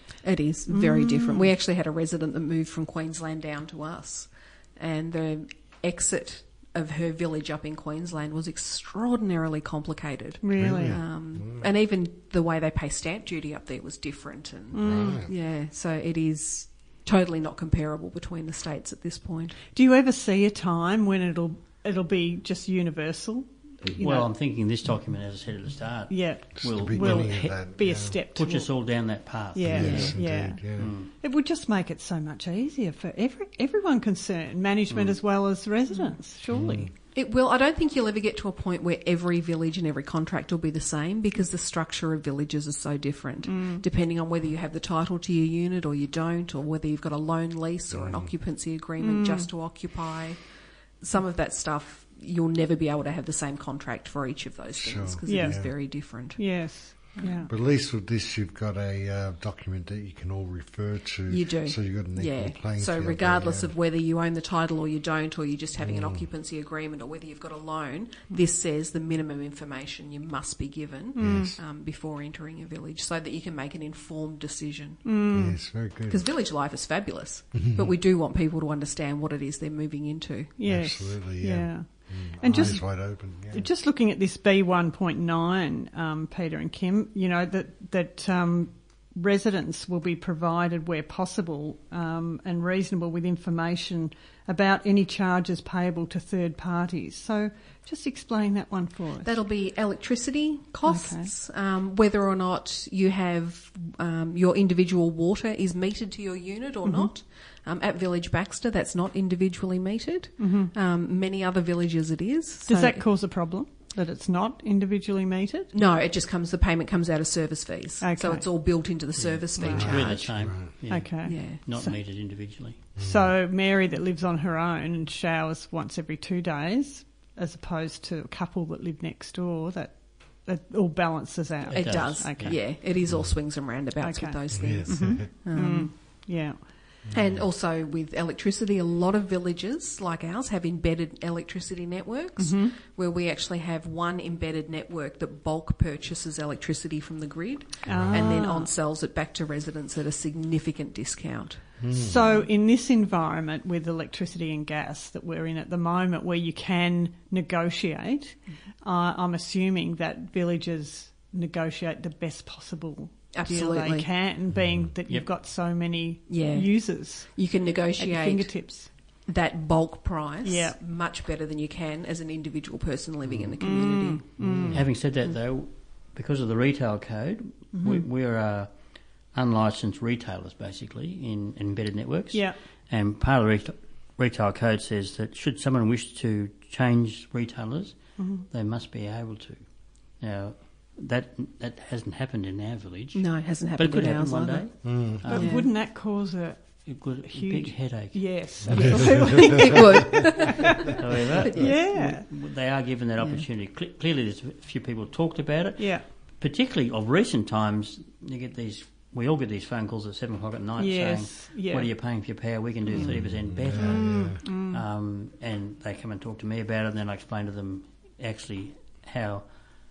It is very different. We actually had a resident that moved from Queensland down to us, and the exit of her village up in Queensland was extraordinarily complicated. Really. Um, And even the way they pay stamp duty up there was different. And Mm. Right. yeah, so it is totally not comparable between the states at this point. Do you ever see a time when it'll it'll be just universal? You well, know, I'm thinking this document, as I said at the start, yeah. Just will the beginning will of he- that, be yeah. a step put towards- us all down that path. Yeah, Yes, yeah. Mm. indeed. Yeah. It would just make it so much easier for every everyone concerned, Mm. management as well as residents, surely. It will. I don't think you'll ever get to a point where every village and every contract will be the same because the structure of villages is so different, depending on whether you have the title to your unit or you don't, or whether you've got a loan lease or an occupancy agreement just to occupy. Some of that stuff you'll never be able to have the same contract for each of those things Sure. because Yeah. it is Yeah. very different. Yes. Yeah. But at least with this, you've got a uh, document that you can all refer to. You do. So you've got an equal Yeah. playing So field there, regardless yeah. Mm. of whether you own the title or you don't, or you're just having an occupancy agreement, or whether you've got a loan, this says the minimum information you must be given um, before entering a village, so that you can make an informed decision. Mm. Yes, very good. Because village life is fabulous, Mm-hmm. but we do want people to understand what it is they're moving into. Yes. Absolutely, yeah. And Mm. Eyes just wide open. Yeah. just looking at this B one point nine, um, Peter and Kim, you know that that um, residents will be provided where possible um, and reasonable with information about any charges payable to third parties. So just explain that one for us. That'll be electricity costs, um, whether or not you have um, your individual water is metered to your unit Mm-hmm. or not. Um, at Village Baxter, that's not individually metered. Um, many other villages, it is. Mm-hmm. Does So that cause a problem? that it's not individually metered? No, it just comes. The payment comes out of service fees, so Okay. it's all built into the service fee Right. We're the charge. same. Yeah. Okay. Yeah. Not metered individually. So Mary that lives on her own and showers once every two days, as opposed to a couple that live next door, that that all balances out. It It does, does. okay. Yeah, it is all swings and roundabouts Okay. with those Yes. things. Mm, Um, yeah. And also with electricity, a lot of villages like ours have embedded electricity networks Mm-hmm. where we actually have one embedded network that bulk purchases electricity from the grid Ah. and then on sells it back to residents at a significant discount. So in this environment with electricity and gas that we're in at the moment, where you can negotiate, Mm-hmm. uh, I'm assuming that villagers negotiate the best possible deal Absolutely. they can, being that you've Yep. got so many Yeah. users You can at your negotiate fingertips. that bulk price Yeah. Mm. much better than you can as an individual person living in the community. Having said that, though, because of the retail code, we, Mm-hmm. we're uh, unlicensed retailers basically in embedded networks. Yeah. And part of the retail, retail code says that should someone wish to change retailers, Mm-hmm. they must be able to. Now, that that hasn't happened in our village, No, it hasn't but it happened could in happen ours one either. day. Um, But Yeah. wouldn't that cause a It could a Huge. big headache. yes? it would. However, yeah. they are given that opportunity. Cle clearly, there's a few people talked about it. Yeah. particularly of recent times, you get these. We all get these phone calls at seven o'clock at night Yes, saying, yeah. Mm. "What are you paying for your power? We can do thirty percent better." Um, and they come and talk to me about it, and then I explain to them actually how